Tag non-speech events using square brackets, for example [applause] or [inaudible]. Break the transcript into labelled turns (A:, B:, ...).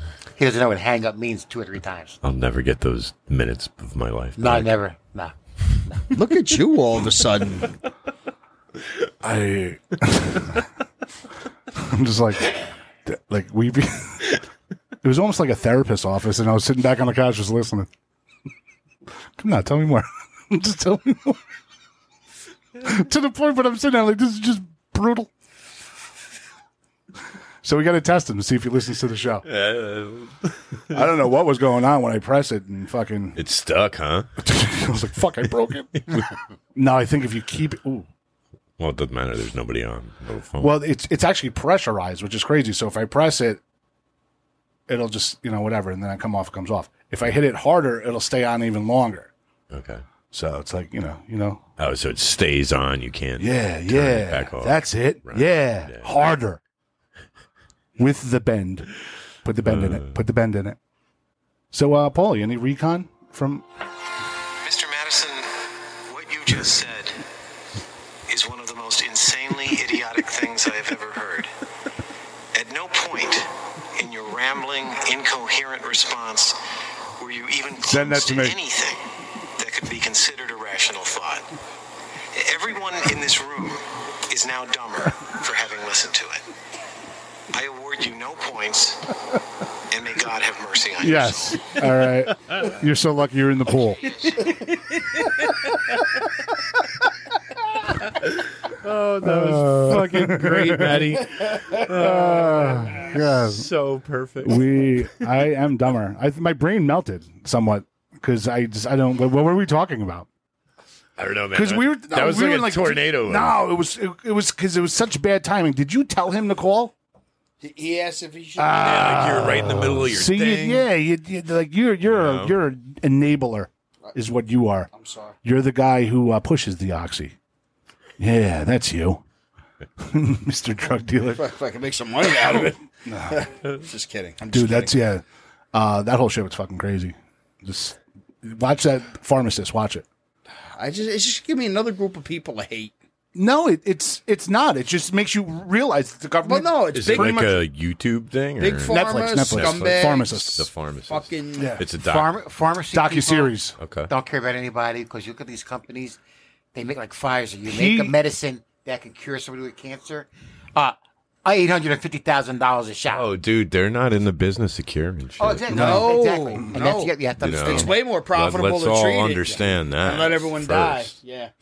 A: he doesn't know what hang up means two or three times.
B: I'll never get those minutes of my life.
A: No,
B: back.
A: never. No.
C: Look at you all of a sudden.
D: I. [laughs] I'm just like, th- like we. Be, [laughs] it was almost like a therapist's office, and I was sitting back on the couch just listening. [laughs] Come on, tell me more. [laughs] just tell me more. [laughs] to the point, but I'm sitting there like this is just brutal. So we got to test him to see if he listens to the show.
B: Uh,
D: I don't know what was going on when I pressed it and fucking. [laughs]
B: It's stuck, huh?
D: I was like, "Fuck, I broke it." [laughs] no, I think if you keep it, ooh,
B: Well, it doesn't matter. There's nobody on. No phone.
D: Well, it's it's actually pressurized, which is crazy. So if I press it, it'll just you know whatever, and then I come off, it comes off. If I hit it harder, it'll stay on even longer.
B: okay.
D: So it's like you know, you know,
B: Oh, so it stays on. You can't.
D: yeah,
B: turn
D: yeah,
B: back off.
D: that's it,
B: Right.
D: yeah. harder with the bend. Put the bend in
B: Uh.
D: it. Put the bend in it. So, uh, Paul, you any recon from?
E: Mr. Madison, what you just said is one of the most insanely idiotic things I have ever heard. At no point in your rambling, incoherent response were you even close
D: Send that
E: to
D: to me.
E: anything that could be considered a rational thought. Everyone in this room is now dumber for having listened to it. I award you no points, and may God have mercy on you.
D: [laughs] Yes. All right. You're so lucky you're in the pool.
B: Oh, that
D: Uh,
B: was fucking great,
D: [laughs]
B: Maddie.
D: Uh, God.
B: So perfect.
D: we i am dumber i my brain melted somewhat because i just i don't what were we talking about
B: I don't know, man.
D: because we were
B: that was
D: we
B: like
D: were
B: a tornado.
D: no it was it, it was because it was such bad timing did you tell him to call
C: He asked if he should.
A: Uh,
B: Yeah, like you were right in the middle of your
D: See, you-
B: thing.
D: yeah you, you- like you're you're a
B: know?
D: you're an enabler is what you are i'm
C: sorry
D: you're the guy who uh, pushes the oxy yeah that's you [laughs] mr drug dealer
C: [laughs] If I, if I can make some money out of it. [laughs] just kidding. I'm
D: Dude,
C: just
D: that's yeah. Uh, that whole shit was fucking crazy. Just watch that pharmacist. Watch it.
C: I just it's just give me another group of people I hate.
D: No, it, it's it's not. It just makes you realize the government.
C: Well, no, it's
B: Is
C: big-
B: it like
C: pretty much-
B: a YouTube thing? Or?
C: Big Netflix, pharma, Netflix. scumbags,
D: Pharmacist.
B: The pharmacist.
C: Fucking
D: Yeah.
B: It's a doc.
A: Pharma- pharmacy
D: Docu-series.
A: people
B: Okay.
A: Don't care about anybody because you look at these companies, they make like fires. You
D: He-
A: make a medicine that can cure somebody with cancer. Uh, eight hundred and fifty thousand dollars a shot.
B: Oh, dude, they're not in the business of curing shit.
A: Oh, exactly.
C: No,
A: exactly. And
C: no.
A: that's you have to
B: You know,
A: understand.
C: It's way more profitable
B: Let's
C: to
B: all
C: treat it.
B: understand that.
C: and let everyone die. Yeah.